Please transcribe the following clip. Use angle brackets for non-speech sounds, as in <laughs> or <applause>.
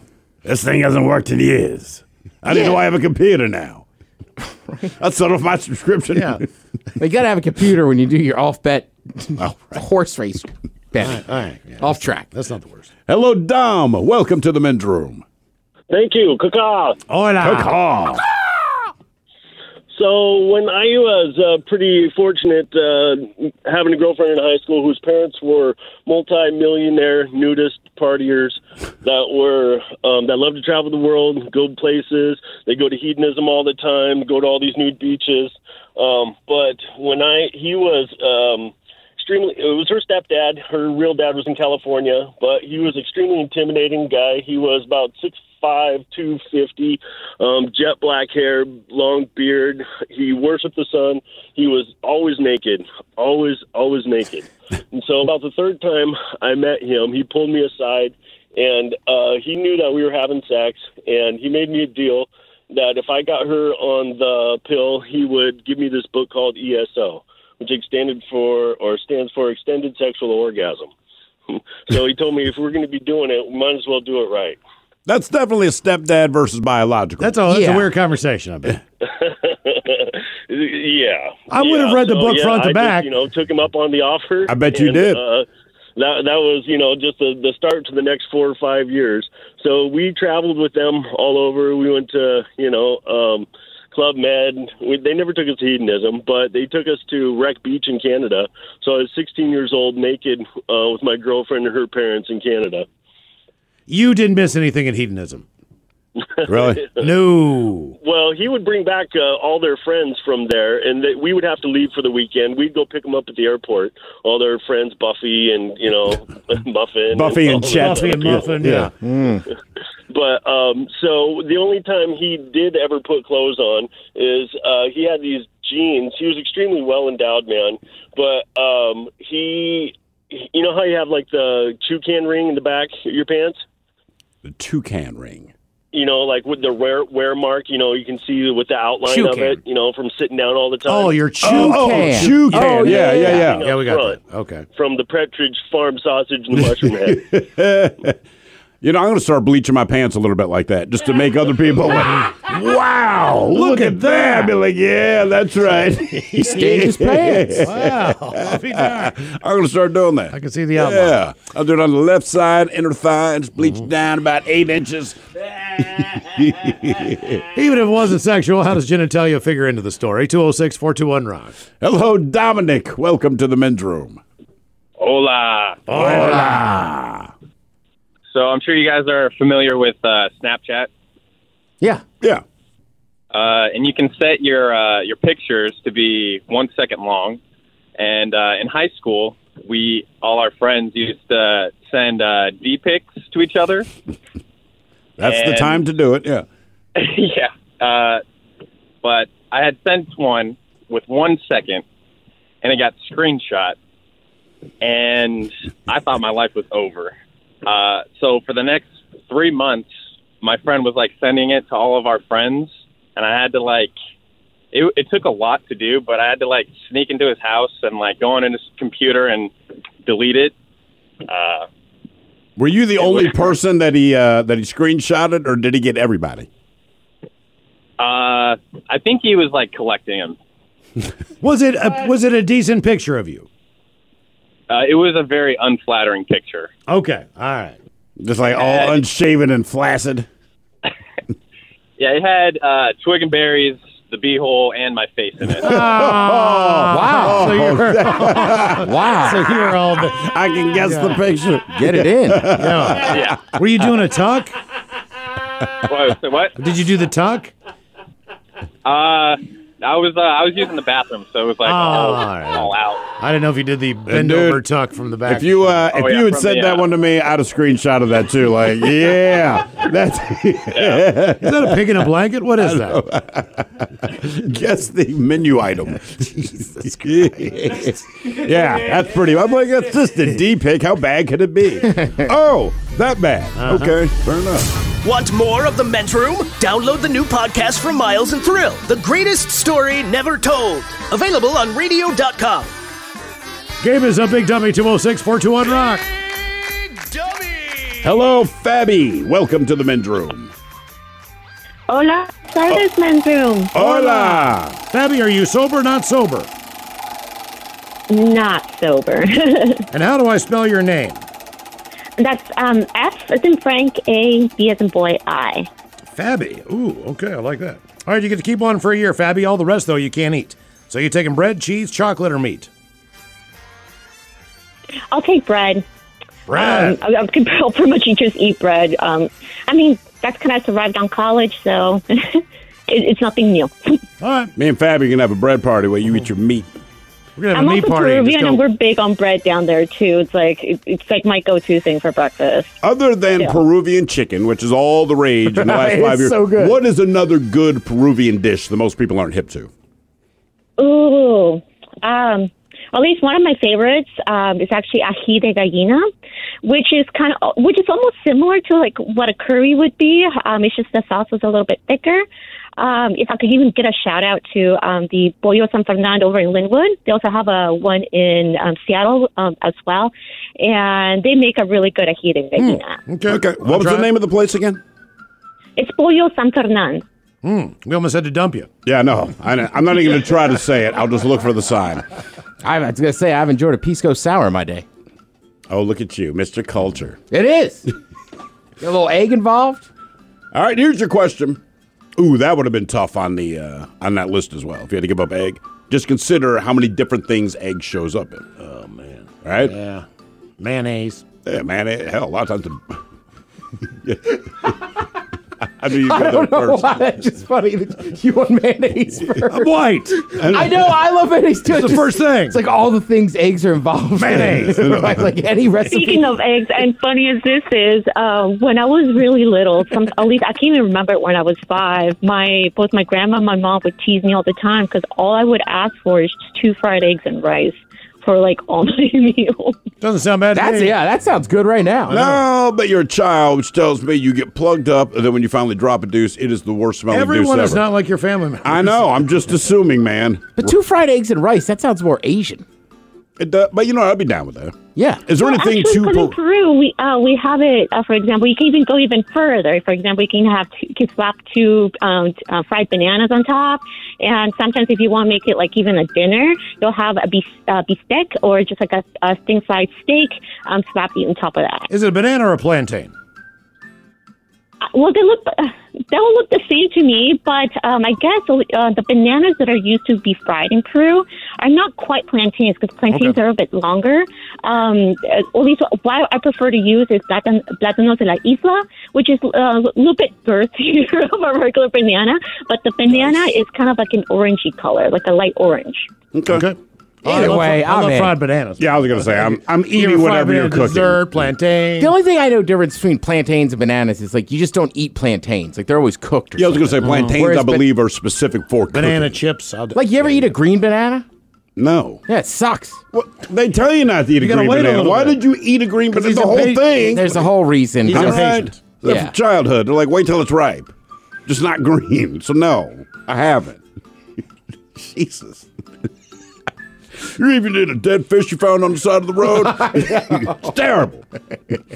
This thing hasn't worked in years. I didn't know I have a computer now. I set off my subscription. Yeah. <laughs> you got to have a computer when you do your off bet Oh, right. horse race betting. All right. Yeah. Off track. That's not the worst. Hello, Dom. Welcome to the men's room. Thank you. Kaka. Hola. Caw. So when I was uh, pretty fortunate uh, having a girlfriend in high school whose parents were multi-millionaire nudist partiers that were um, that loved to travel the world, go places. They go to hedonism all the time, go to all these nude beaches. Um, but when I he was um, extremely it was her stepdad. Her real dad was in California, but he was extremely intimidating guy. He was about six five, two fifty, um, jet black hair, long beard. He worshipped the sun. He was always naked, always, always naked. <laughs> And so about the third time I met him, he pulled me aside and uh, he knew that we were having sex, and he made me a deal that if I got her on the pill, he would give me this book called ESO, which extended for or stands for Extended Sexual Orgasm. <laughs> so he told me if we're going to be doing it, we might as well do it right. That's definitely a stepdad versus biological. That's, a, that's Yeah. a weird conversation, I bet. <laughs> yeah, I would have read the so, book yeah, front to I just, back. you know, took him up on the offer. I bet you and, did. Uh, that that was you know just the the start to the next four or five years. So we traveled with them all over. We went to you know. um Club Med. We, they never took us to hedonism, but they took us to Wreck Beach in Canada. So I was 16 years old, naked, uh, with my girlfriend and her parents in Canada. You didn't miss anything in hedonism. really? <laughs> No. Well, he would bring back uh, all their friends from there, and they, we would have to leave for the weekend. We'd go pick them up at the airport. All their friends, Buffy and you know <laughs> Muffin, Buffy and all Chet. Buffy and Muffin, yeah. <laughs> But um, so the only time he did ever put clothes on is uh, he had these jeans. He was extremely well endowed man, but um, he, you know how you have like the toucan ring in the back of your pants. The toucan ring. You know, like with the wear wear mark. You know, you can see with the outline of Toucan. it. You know, from sitting down all the time. Oh, your chew Oh, Toucan. toucan. Oh, yeah, yeah, yeah. yeah. Yeah, we got front. that. Okay. from the Pepperidge Farm sausage and the mushroom head. <laughs> You know, I'm going to start bleaching my pants a little bit like that, just to make other people. <laughs> wow, look, at that! Be like, yeah, that's right. He stained his pants. <laughs> Wow. I'll be darned. I'm going to start doing that. I can see the outline. Yeah, I'll do it on the left side, inner thigh, and just bleach Mm-hmm. down about eight inches. <laughs> Even if it wasn't sexual, how does genitalia figure into the story? 206 421 Rock. Hello, Dominic. Welcome to the men's room. Hola. Hola. So I'm sure you guys are familiar with uh, Snapchat, Yeah. Yeah. uh, and you can set your uh, your pictures to be one second long. And uh, in high school, we all our friends used to send uh, D pics to each other. <laughs> That's the time to do it. Yeah. <laughs> yeah. Uh, but I had sent one with one second, and it got screenshot, and I thought my life was over. Uh, so for the next three months, my friend was like sending it to all of our friends, and I had to like. It, it took a lot to do, but I had to like sneak into his house and like go on his computer and delete it. Uh, Were you the only person that he uh, that he screenshotted, or did he get everybody? Uh, I think he was like collecting them. Was it a, was it a decent picture of you? Uh, it was a very unflattering picture. Okay, all right. Just like all unshaven and flaccid. <laughs> Yeah, it had uh, twig and berries, the beehole, and my face in it. <laughs> Oh, wow. So you're, <laughs> Wow. so you're all. The, I can guess the picture. Get it in. yeah. yeah. Were you doing a tuck? What? what? Did you do the tuck? Uh, I was uh, I was using the bathroom, so it was like Oh, all, all right. all out. I didn't know if you did the bend dude, over tuck from the back. If you uh, if Oh, yeah, you had said the, that uh, one to me, I'd have screenshot of that too. Like, <laughs> yeah, that's <laughs> <laughs> is that a pig in a blanket? What is that? guess the menu item. Jesus Christ. yeah, that's pretty. I'm like, that's just a D pick. How bad could it be? oh, that bad. Uh-huh. Okay, fair enough. Want more of the men's room? Download the new podcast from Miles and Thrill, the greatest story never told. Available on radio.com. Game is up, Big Dummy 206 421 Rock. Hello, Fabby. Welcome to the men's room. Hola, tardes, oh. men's room. Hola. Fabby, are you sober or not sober? Not sober. <laughs> And how do I spell your name? That's um, F as in Frank, A, B as in boy, I. Fabby. Ooh, okay, I like that. All right, you get to keep one for a year, Fabby. All the rest, though, you can't eat. So you're taking bread, cheese, chocolate, or meat? I'll take bread. Bread. Um, I, I could I'll <laughs> pretty much just eat bread. Um, I mean, that's kind of survived on college, so <laughs> it, it's nothing new. <laughs> All right. Me and Fabby can have a bread party where you eat your meat. We're gonna I'm also Peruvian, and we're big on bread down there too. It's like it's like my go-to thing for breakfast. Other than Yeah. Peruvian chicken, which is all the rage in the <laughs> last five years, so good. what is another good Peruvian dish that most people aren't hip to? Ooh, um, at least one of my favorites um, is actually ají de gallina, which is kind of which is almost similar to like what a curry would be. Um, it's just the sauce is a little bit thicker. Um, if I could even get a shout out to um, the Pollo San Fernando over in Lynnwood, they also have a one in um, Seattle um, as well, and they make a really good ají de gallina. Okay. Okay. What was the name of the place again? It's Pollo San Fernando. Hmm. We almost had to dump you. Yeah, no. I, I'm not even going to try to say it. I'll just look for the sign. I was gonna say I've enjoyed a pisco sour in my day. Oh, look at you, Mr. Culture. It is. <laughs> Got a little egg involved. All right, here's your question. Ooh, that would have been tough on the uh, on that list as well. If you had to give up egg, just consider how many different things egg shows up in. Oh man. Right? Yeah. Mayonnaise. Yeah, man. It, hell, a lot of times. The, <laughs> <laughs> I knew you I got don't know first. why. That's just funny that you want mayonnaise first. I'm white. I know. I love mayonnaise too. It's the Just- first thing. It's like all the things eggs are involved. Mayonnaise. in, <laughs> right? Like any recipe. Speaking of eggs, and funny as this is, um, when I was really little, some at least I can't even remember when I was five. My both my grandma and my mom would tease me all the time because all I would ask for is just two fried eggs and rice for like all <laughs> my meals. Doesn't sound bad to me. yeah. That sounds good right now. No, but you're a child, which tells me you get plugged up, and then when you finally drop a deuce, it is the worst smelling Everyone deuce is ever. not like your family member. <laughs> I know. I'm just assuming, man. But two fried eggs and rice. That sounds more Asian. It, uh, but you know, I'd be down with that. Yeah. Is there Well, anything actually, too? 'cause in Per- Peru, we uh, we have it. Uh, for example, you can even go even further. For example, you can have two, you can slap two um, uh, fried bananas on top, and sometimes if you want to make it like even a dinner, you'll have a beef, uh, beefsteak or just like a, a thin fried steak um, slap it on top of that. Is it a banana or a plantain? Well, they look uh, they will look the same to me, but um, I guess uh, the bananas that are used to be fried in Peru are not quite plantains because plantains Okay. are a bit longer. Um, uh, at least what I prefer to use is platan- platanos de la isla, which is uh, a little bit girthier <laughs> of a regular banana, but the banana is kind of like an orangey color, like a light orange. okay. Okay. Either I way, fri- I I'm love in. fried bananas. Yeah, I was gonna say I'm I'm eating whatever you're cooking. Dessert, plantain. The only thing I know difference between plantains and bananas is like you just don't eat plantains. Like they're always cooked. Or Yeah, I was gonna say something. plantains. Whereas I ba- believe are specific for banana cooking. chips. I'll do- Like you ever eat a green banana? No. Yeah, it sucks. What? They tell you not to eat a You gotta green wait a banana. Why bit. did you eat a green banana? he's The whole impatient. thing. There's a whole reason. He's All impatient. right. Yeah. childhood. They're like, wait till it's ripe. Just not <laughs> green. So no, I haven't. <laughs> Jesus. You even did a dead fish you found on the side of the road. <laughs> it's terrible.